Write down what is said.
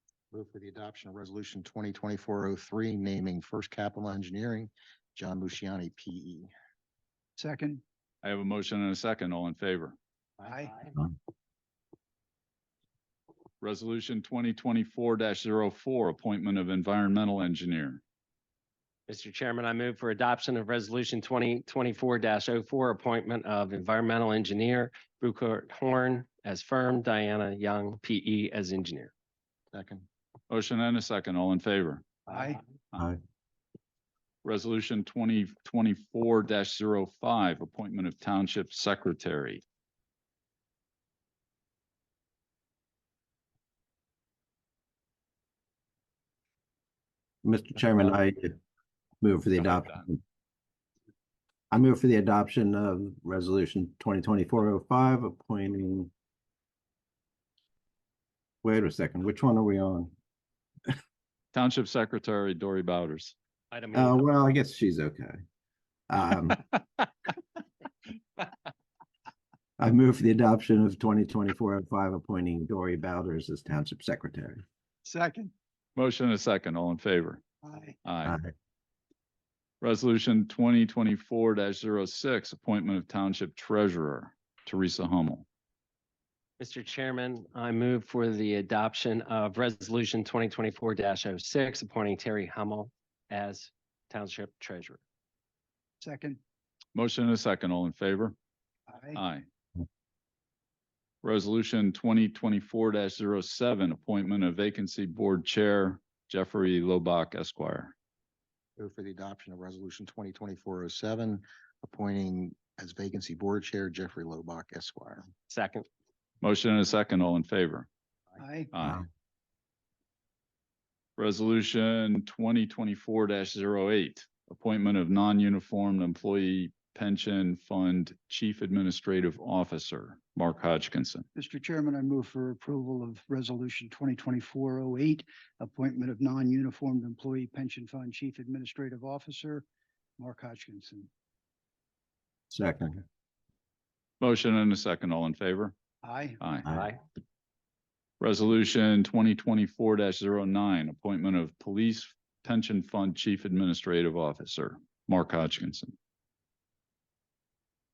Move for the adoption of resolution twenty twenty-four oh three, naming First Capital Engineering, John Musciani, P E. Second. I have a motion and a second. All in favor? Aye. Resolution twenty twenty-four 4 appointment of environmental engineer. Mr. Chairman, I move for adoption of Resolution twenty twenty-four oh 4 appointment of environmental engineer Bruckert Horn as firm, Diana Young, P E as engineer. Second. Motion and a second. All in favor? Aye. Resolution twenty twenty-four 5 appointment of township secretary. Mr. Chairman, I move for the Go ahead, adoption. I move for the adoption of resolution twenty twenty-four oh five appointing. Wait a second, which one are we on? Township Secretary Dory Bowders. Item E. Uh, well, I guess she's okay. Um. I move for the adoption of twenty twenty-four oh five appointing Dory Bowders as township secretary. Second. Motion and a second. All in favor? Aye. Aye. Aye. Resolution twenty twenty-four 6 appointment of township treasurer Teresa Hummel. Mr. Chairman, I move for the adoption of Resolution twenty twenty-four 6 appointing Terry Hummel as township treasurer. Second. Motion and a second. All in favor? Aye. Resolution twenty twenty-four 7 appointment of vacancy board chair Jeffrey Lobach Esquire. Move for the adoption of resolution twenty twenty-four oh seven, appointing as vacancy board chair Jeffrey Lobach Esquire. Second. Motion and a second. All in favor? Aye. Aye. Aye. Resolution twenty twenty-four 8 appointment of non-uniformed employee pension fund chief administrative officer, Mark Hodgkinson. Mr. Chairman, I move for approval of Resolution twenty twenty-four oh eight, appointment of non-uniformed employee pension fund chief administrative officer, Mark Hodgkinson. Second, Motion and a second. All in favor? Aye. Aye. Aye. Resolution twenty twenty-four 9 appointment of police pension fund chief administrative officer, Mark Hodgkinson.